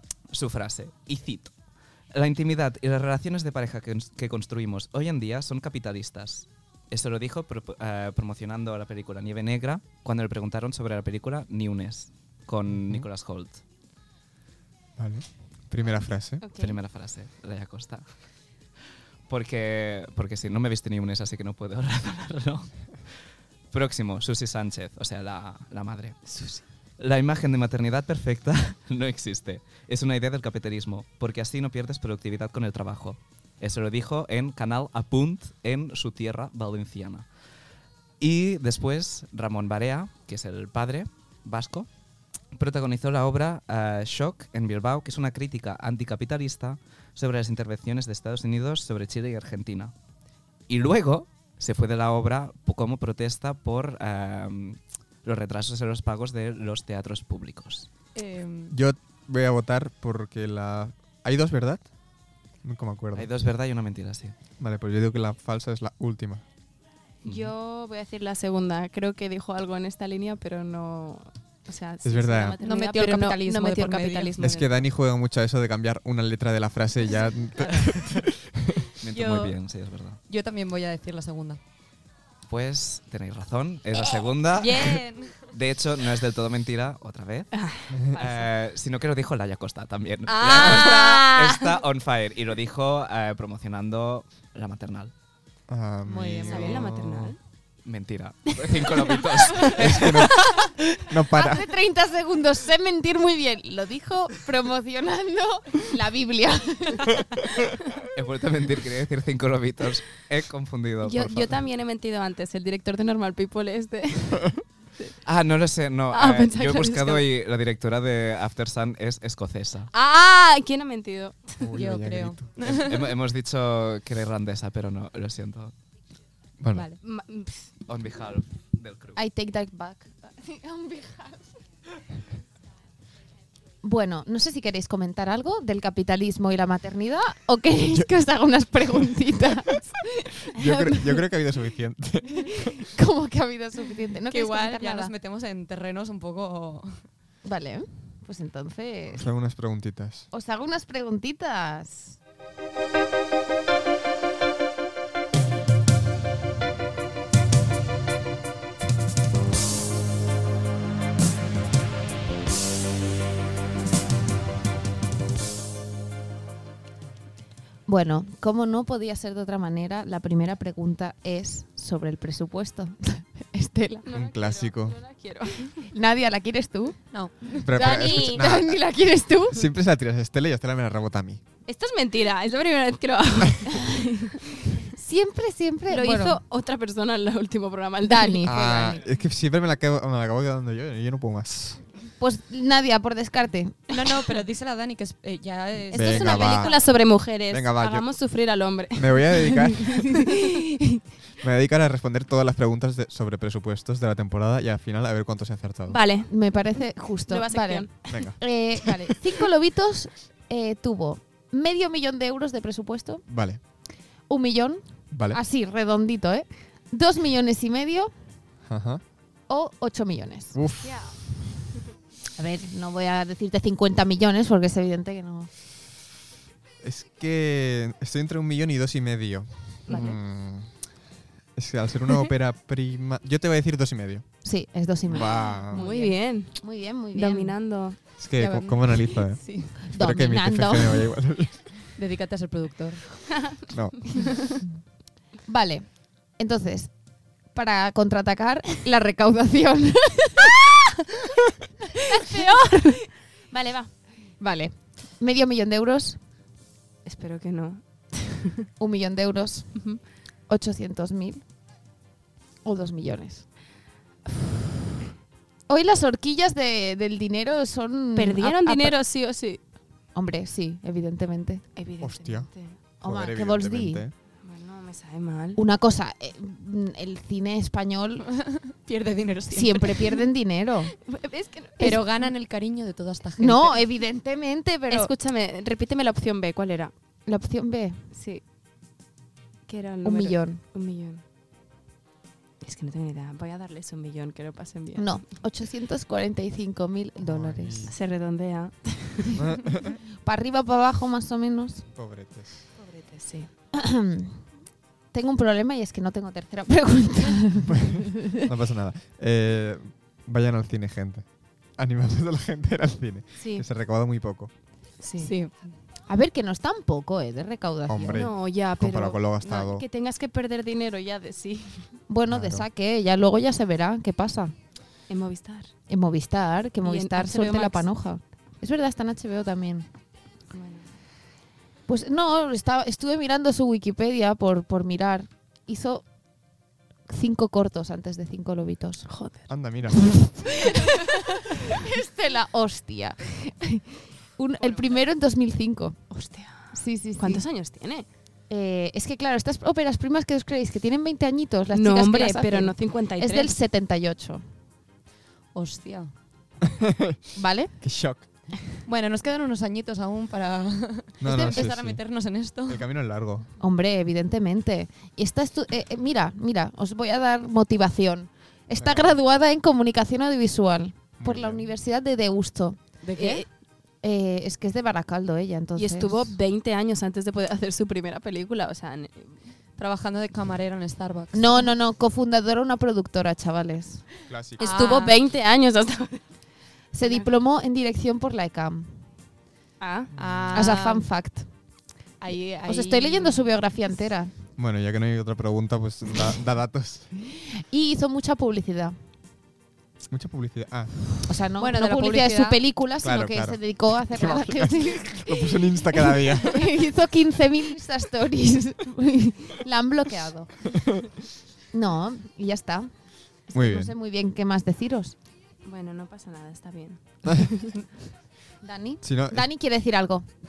Su frase, y cito. La intimidad y las relaciones de pareja que, cons- que construimos hoy en día son capitalistas. Esto lo dijo pro- eh, promocionando la película Nieve Negra cuando le preguntaron sobre la película Newness con Nicholas Holt. Vale. Primera frase. Primera frase, Laia Costa. Porque, porque sí, no me he visto ni un es, así que no puedo razonarlo. Próximo, Susi Sánchez, o sea, la, la madre. La imagen de maternidad perfecta no existe. Es una idea del capitalismo, porque así no pierdes productividad con el trabajo. Eso lo dijo en Canal Apunt, en su tierra valenciana. Y después, Ramón Barea, que es el padre vasco, protagonizó la obra eh, Shock en Bilbao, que es una crítica anticapitalista sobre las intervenciones de Estados Unidos sobre Chile y Argentina. Y luego se fue de la obra po- como protesta por eh, los retrasos en los pagos de los teatros públicos. Yo voy a votar porque la... ¿Hay dos, verdad? Nunca me acuerdo. Hay dos verdad y una mentira, sí. Vale, pues yo digo que la falsa es la última. Yo voy a decir la segunda. Creo que dijo algo en esta línea, pero no. O sea, sí, sí, verdad. la maternidad, pero no- no metió el capitalismo Es que Dani juega mucho a eso de cambiar una letra de la frase y ya... Miento Yo- muy bien, sí, es verdad. Yo también voy a decir la segunda. Pues tenéis razón, es la segunda. Bien. De hecho, no es del todo mentira, otra vez. Ah, Eh, sino que lo dijo Laia Costa también. Ah. Laia Costa está on fire y lo dijo eh, promocionando la maternal. Muy bien, Amigo. ¿Sale en la maternal? Mentira. Cinco lobitos. Es que no, no para. Hace 30 segundos, sé mentir muy bien. Lo dijo promocionando la Biblia. He vuelto a mentir, quería decir cinco lobitos. He confundido. Yo, por yo favor. también he mentido antes. El director de Normal People es de. Ah, no lo sé, no. Ah, eh, pensaba yo he que lo buscado y decías. la directora de After Sun es escocesa. ¡Ah! ¿Quién ha mentido? Uy, Yo vaya creo. grito. Hem- hemos dicho que era irlandesa, pero no, lo siento. Bueno, Vale. Ma- pff, On behalf del crew. I take that back. On behalf. Bueno, no sé si queréis comentar algo del capitalismo y la maternidad o queréis que os haga unas preguntitas. Yo creo, yo creo que ha habido suficiente. Como que ha habido suficiente. No que queréis igual comentar ya nada? nos metemos en terrenos un poco... Vale, pues entonces Son unas preguntitas. os hago unas preguntitas. Bueno, como no podía ser de otra manera, la primera pregunta es sobre el presupuesto. Estela, Un clásico. Nadia, ¿la quieres tú? Pero, pero, Dani. escucha, nada, Dani, ¿la quieres tú? siempre se la tiras a Estela y Estela me la rebota a mí. Esto es mentira, es la primera vez que lo hago. Siempre, siempre. Lo bueno, hizo otra persona en el último programa, el Dani. Dani. Ah, es que siempre me la, acabo, me la acabo quedando yo y yo no puedo más. Pues Nadia, por descarte. No, no, pero dísela a Dani que es- eh, ya es... Esto es Ah, Venga, una va. película sobre mujeres. Venga, va, yo- Hagamos sufrir al hombre. Me voy a dedicar. me voy a dedicar a responder todas las preguntas de- sobre presupuestos de la temporada y al final a ver cuántos he acertado. Vale, Me parece justo. nueva Vale. sección. Venga. Eh, vale. Cinco lobitos eh, tuvo medio millón de euros de presupuesto, Vale. un millón, Vale. así, redondito, ¿eh? Dos millones y medio Ajá. o ocho millones. Uf. A ver, no voy a decirte 50 millones porque es evidente que no. Es que estoy entre un millón y dos y medio. Vale. Mm. Es que al ser una ópera prima. Yo te voy a decir dos y medio. Sí, es dos y medio. Va. Muy bien. Muy bien, muy bien. Dominando. Es que, Ya ¿cómo, va. cómo analizo, eh? Sí, Espero que mi TFG Dominando. me vaya igual. dedícate a ser productor. No. Vale. Entonces, para contraatacar la recaudación. Vale, va. Vale. Medio millón de euros, Espero que no. un millón de euros, 800 mil o dos millones. Hoy las horquillas de- del dinero son... Perdieron a- a- dinero sí o sí. Hombre, sí, evidentemente. Evidentemente. Hostia. Home, Joder, què vols dir? evidentemente. Bueno, me sabe mal. Una cosa, eh, mm, el cine español Pierde dinero siempre pierden dinero. Es que no- Pero ganan el cariño de toda esta gente. No, evidentemente, pero... Escúchame, repíteme la opción B, ¿cuál era? la opción B, Sí. ¿Qué era el un número? millón. Un millón. Es que no tengo ni idea. Voy a darles un millón, que lo pasen bien. No, 845 mil dólares. Se redondea. Para arriba, para abajo, más o menos. Pobretes. Pobrete, sí. Tengo un problema y es que no tengo tercera pregunta. No pasa nada. Eh, vayan al cine, gente. Animadles a la gente a ir al cine. Sí. Que se recauda muy poco. Sí. Sí. A ver, que no es tan poco, ¿eh? De recaudación. Hombre, No, ya, pero... comparado con lo gastado. no, que tengas que perder dinero ya de sí. Bueno, de Claro. saque, ya luego ya se verá qué pasa. En Movistar. En Movistar, que en Movistar HBO suelte la Max. panoja. Es verdad, está en HBO también. Bueno. Pues no, estaba, estuve mirando su Wikipedia por, por mirar. Hizo cinco cortos antes de cinco lobitos. Joder. Anda, mira. de la hostia. Un- el primero en 2005. Hostia. Sí, sí, sí. ¿Cuántos años tiene? Eh, es que claro, estas óperas primas que os creéis que tienen 20 añitos, las no, chicas que hombre, las hacen, pero no 53. es del 78, Hostia. ¿vale? Qué shock. Bueno, nos quedan unos añitos aún para No, no, es de sí, empezar a sí. meternos en esto. El camino es largo. Hombre, evidentemente. Y está estu- eh, eh, mira, mira, os voy a dar motivación. Está graduada en comunicación audiovisual por la bien. Universidad de Deusto. ¿De qué? Eh, es que es de Baracaldo ella, entonces. Y estuvo 20 años antes de poder hacer su primera película. O sea, n- Trabajando de camarera en Starbucks. No, no, no, cofundadora de una productora, chavales. Ah. Clásico. estuvo 20 años hasta. Se diplomó en dirección por la ECAM. Ah, Ah, as a fun fact. ahí- Os ahí- estoy leyendo su biografía entera. Bueno, ya que no hay otra pregunta, pues da, da datos. Y hizo mucha publicidad. Mucha publicidad. Ah, O sea, no, Bueno, no de la publicidad, de su publicidad. película, sino Claro, que claro. se dedicó a hacer nada que lo puso en Insta cada día. Hizo 15.000 Insta Stories. La han bloqueado. No, y ya está. Es que Muy No sé bien. muy bien qué más deciros. bueno, no pasa nada, está bien. Dani. Si no, Dani quiere decir algo.